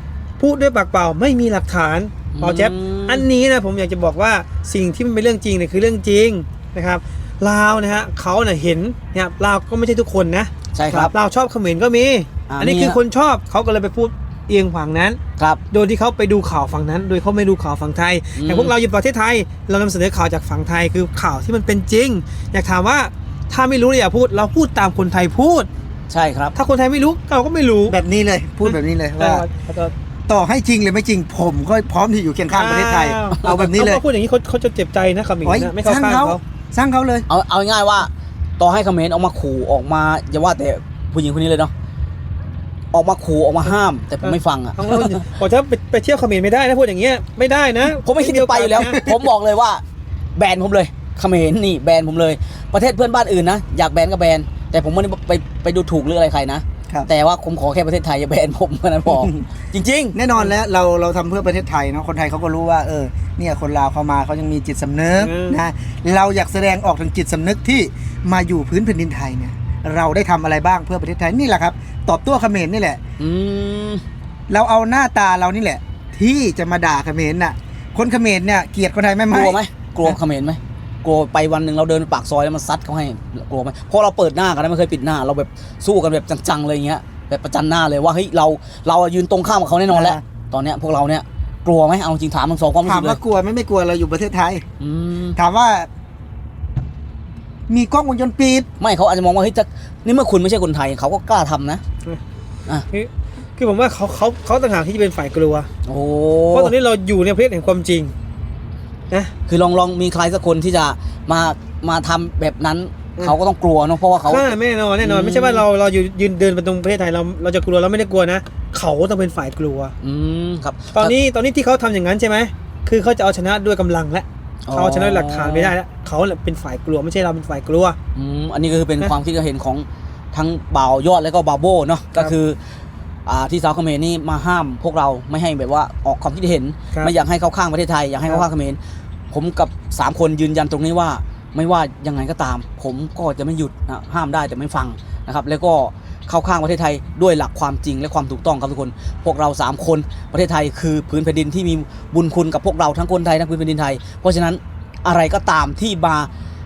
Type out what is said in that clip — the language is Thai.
พูดด้วยปากเปล่าไม่มีหลักฐานเปาแจ๊บอันนี้นะผมอยากจะบอกว่าสิ่งที่มันเป็นเรื่องจริงเนี่ยคือเรื่องจริงนะครับลาวนะฮะเขาเน่ยเห็นนะครับลาวก็ไม่ใช่ทุกคนนะใช่ครับลาวชอบเขมรก็มีอ่าอันนี้มีคือฮะคนชอบเขาก็เลยไปพูด เอียงฝั่งนั้น ครับ โดยที่เขาไปดูข่าวฝั่งนั้น โดยเขาไม่ดูข่าวฝั่งไทยอืม อย่างพวกเราอยู่ประเทศไทย เรานำเสนอข่าวจากฝั่งไทยคือข่าวที่มันเป็นจริง อยากถามว่าถ้าไม่รู้เลยอย่าพูด เราพูดตามคนไทยพูด ใช่ครับ ถ้าคนไทยไม่รู้เราก็ไม่รู้แบบนี้เลย พูดแบบนี้เลยว่าเออต่อให้จริงหรือไม่จริงผมก็พร้อมที่อยู่เคียงข้างประเทศไทย เอาแบบนี้เลยขาพูดอย่างนี้เขาเขาจะเจ็บใจนะคำนี้โอ้ยนะไม่เข้าสร้างข้างเขาเขาสร้างเขาเลย เอาเอาง่ายๆว่า ต่อให้เขมรออกมาขู่ออกมาอย่าว่าแต่ผู้หญิงคนนี้เลยเนาะ ออกมาขู่ออกมาห้าม แต่ผมไม่ฟังอะเอาบอกจะไปไปเที่ยวเขมรไม่ได้นะพูดอย่างเงี้ยไม่ได้นะ ผมไม่คิดจะไปอยู่แล้วม่มีโกาสนะผมบอกเลยว่า แบนผมเลยเขมรนี่แบนผมเลย ประเทศเพื่อนบ้านอื่นนะอยากแบนก็แบนแต่ผมไม่ได้ไปไปดูถูกหรืออะไรใครนะครับแต่ว่าผมขอแค่ประเทศไทยอย่าแบนผมแค่นั้นพอจริงแน่นอนแล้วเราเราทำเพื่อประเทศไทยเนาะคนไทยเขาก็รู้ว่าเออเนี่ยคนลาวเขามาเขายังมีจิตสำนึกอืมนะเราอยากแสดงออกถึงจิตสำนึกที่มาอยู่พื้นแผ่นดินไทยเนี่ย เราได้ทำอะไรบ้างเพื่อประเทศไทยนี่แหละครับ ตอบโต้เขมรนี่แหละๆอืม เราเอาหน้าตาเรานี่แหละ ที่จะมาด่าเขมรน่ะ คนเขมรเนี่ยเกลียดคนไทยไหมกลัวไหมกลัวเขมรไหมกลัวไปวันหนึ่งเราเดินไปปากซอยแล้วมันซัดเขาให้กลัวไหมเพราะเราเปิดหน้ากันนะไม่เคยปิดหน้า เราแบบสู้กันแบบจังๆเลยอย่างเงี้ยแบบประจันหน้าเลยว่าเฮ้ยเราเรายืนตรงข้ามกับเขาแน่นอนแล้ว ตอนเนี้ยพวกเราเนี่ยกลัวไหมเอาจริงถามทั้งสองความรู้ถาสึมกเลว่ายกลัวไหมไม่กลัวเราอยู่ประเทศไทย อืม ถามว่า มีกล้องวงจรปิด ไม่เขาอาจจะมองว่าเฮ้ยจะนี่เมื่อคุณไม่ใช่คนไทยเขาก็กล้าทำนะ คือคือผมว่าเขาเขาเขาต่างหากที่จะเป็นฝ่ายกลัว โอ้โหเพราะตอนนี้เราอยู่ในประเทศแห่งความจริงนะคือลองลองมีใครสักคนที่จะมามาทำแบบนั้นอืมเขาก็ต้องกลัวเนอะเพราะว่าเขาค่ะแน่นอนแน่นอนอืมไม่ใช่ว่าเราเราอยู่ยืนเดินไปตรงประเทศไทยเราเราจะกลัวเราไม่ได้กลัวนะเขาต้องเป็นฝ่ายกลัว อืมครับตอนนี้ตอนนี้ที่เขาทำอย่างนั้นใช่ไหมคือเขาจะเอาชนะด้วยกำลังและอ๋อ เขาเอาชนะด้วยหลักฐานไม่ได้แล้วเขาแหละเป็นฝ่ายกลัวไม่ใช่เราเป็นฝ่ายกลัวอืมอันนี้ก็คือเป็นนะความคิดเห็นของทั้งบ่าวยอดและก็บาโบเนาะก็คืออ่าที่สาวเขมรนี่มาห้ามพวกเราไม่ให้แบบว่าออกความคิดเห็นครับไม่อยากให้เข้าข้างประเทศไทยอยากให้เข้าข้างเขมรผมกับสามคนยืนยันตรงนี้ว่าไม่ว่ายังไงก็ตาม ผมก็จะไม่หยุดนะห้ามได้แต่ไม่ฟังนะครับ แล้วก็ เข้าข้างประเทศไทยด้วยหลักความจริงและความถูกต้องครับทุกคน พวกเราสามคนประเทศไทยคือพื้นแผ่นดินที่มีบุญคุณกับพวกเราทั้งคนไทยทั้งพื้นแผ่นดินไทย เพราะฉะนั้นอะไรก็ตามที่มา